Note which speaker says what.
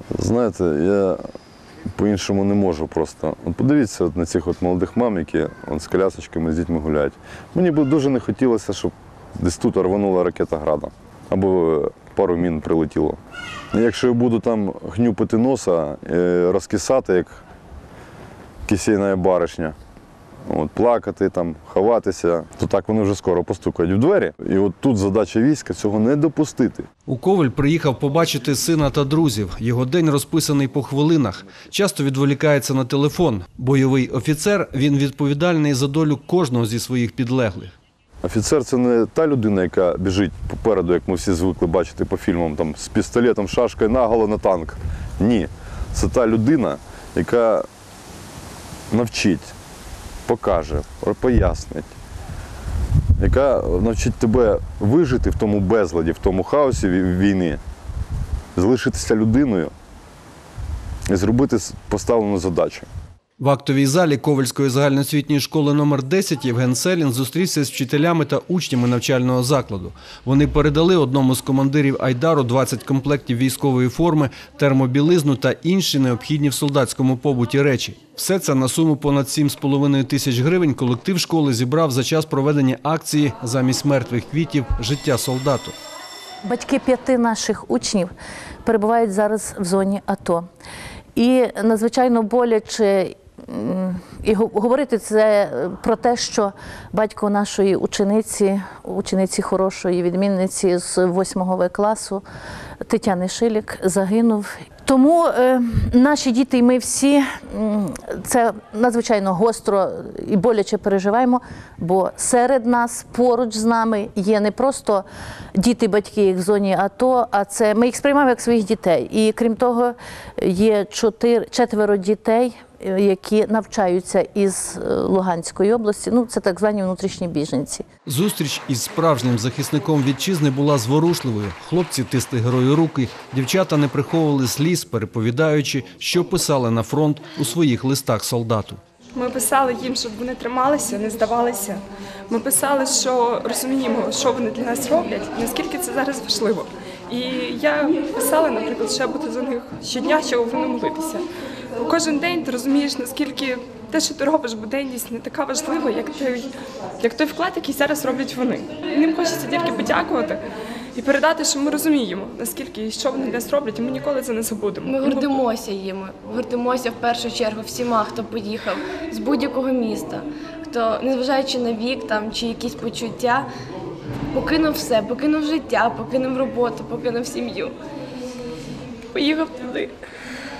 Speaker 1: Знаєте, я по-іншому не можу просто. От подивіться от на цих от молодих мам, які от з колясочками з дітьми гуляють. Мені б дуже не хотілося, щоб десь тут рванула ракета града або пару мін прилетіло. Якщо я буду там гнюпити носа, е, розкисати, як кисейна баришня, от, плакати, там, ховатися, то так вони вже скоро постукають в двері. І от тут задача війська цього не допустити.
Speaker 2: У Коваль приїхав побачити сина та друзів. Його день розписаний по хвилинах. Часто відволікається на телефон. Бойовий офіцер він відповідальний за долю кожного зі своїх підлеглих.
Speaker 1: Офіцер це не та людина, яка біжить попереду, як ми всі звикли бачити по фільмам, там, з пістолетом, шашкою наголо на танк. Ні. Це та людина, яка навчить, покаже, пояснить, яка навчить тебе вижити в тому безладі, в тому хаосі війни, залишитися людиною і зробити поставлену задачу.
Speaker 2: В актовій залі Ковальської загальноосвітньої школи номер 10 Євген Селін зустрівся з вчителями та учнями навчального закладу. Вони передали одному з командирів Айдару 20 комплектів військової форми, термобілизну та інші необхідні в солдатському побуті речі. Все це на суму понад 7,5 тисяч гривень колектив школи зібрав за час проведення акції замість мертвих квітів життя солдату.
Speaker 3: Батьки п'яти наших учнів перебувають зараз в зоні АТО. І надзвичайно боляче і говорити це е, про те, що батько нашої учениці, учениці хорошої відмінниці з 8 В класу Тетяни Шилік загинув. Тому е, наші діти і ми всі це надзвичайно гостро і боляче переживаємо, бо серед нас поруч з нами є не просто діти, батьки їх в зоні АТО, а це ми їх сприймаємо як своїх дітей. І крім того, є чотир, четверо дітей, які навчаються із е, Луганської області. Ну, це так звані внутрішні біженці.
Speaker 2: Зустріч із справжнім захисником вітчизни була зворушливою. Хлопці тисли герою руки, дівчата не приховували сліз, переповідаючи, що писали на фронт у своїх листах солдату.
Speaker 4: Ми писали їм, щоб вони трималися, не здавалися. Ми писали, що розуміємо, що вони для нас роблять, наскільки це зараз важливо. І я писала, наприклад, що я буду за них щодня, що вони молитися. Кожен день ти розумієш, наскільки те, що ти робиш, буденність не така важлива, як той, як той вклад, який зараз роблять вони. Їм хочеться тільки подякувати і передати, що ми розуміємо, наскільки і що вони для нас роблять, і ми ніколи це не забудемо.
Speaker 5: Ми гордимося їм. Гордимося в першу чергу всіма, хто поїхав з будь-якого міста, хто, незважаючи на вік там чи якісь почуття, покинув все, покинув життя, покинув роботу, покинув сім'ю. Поїхав туди.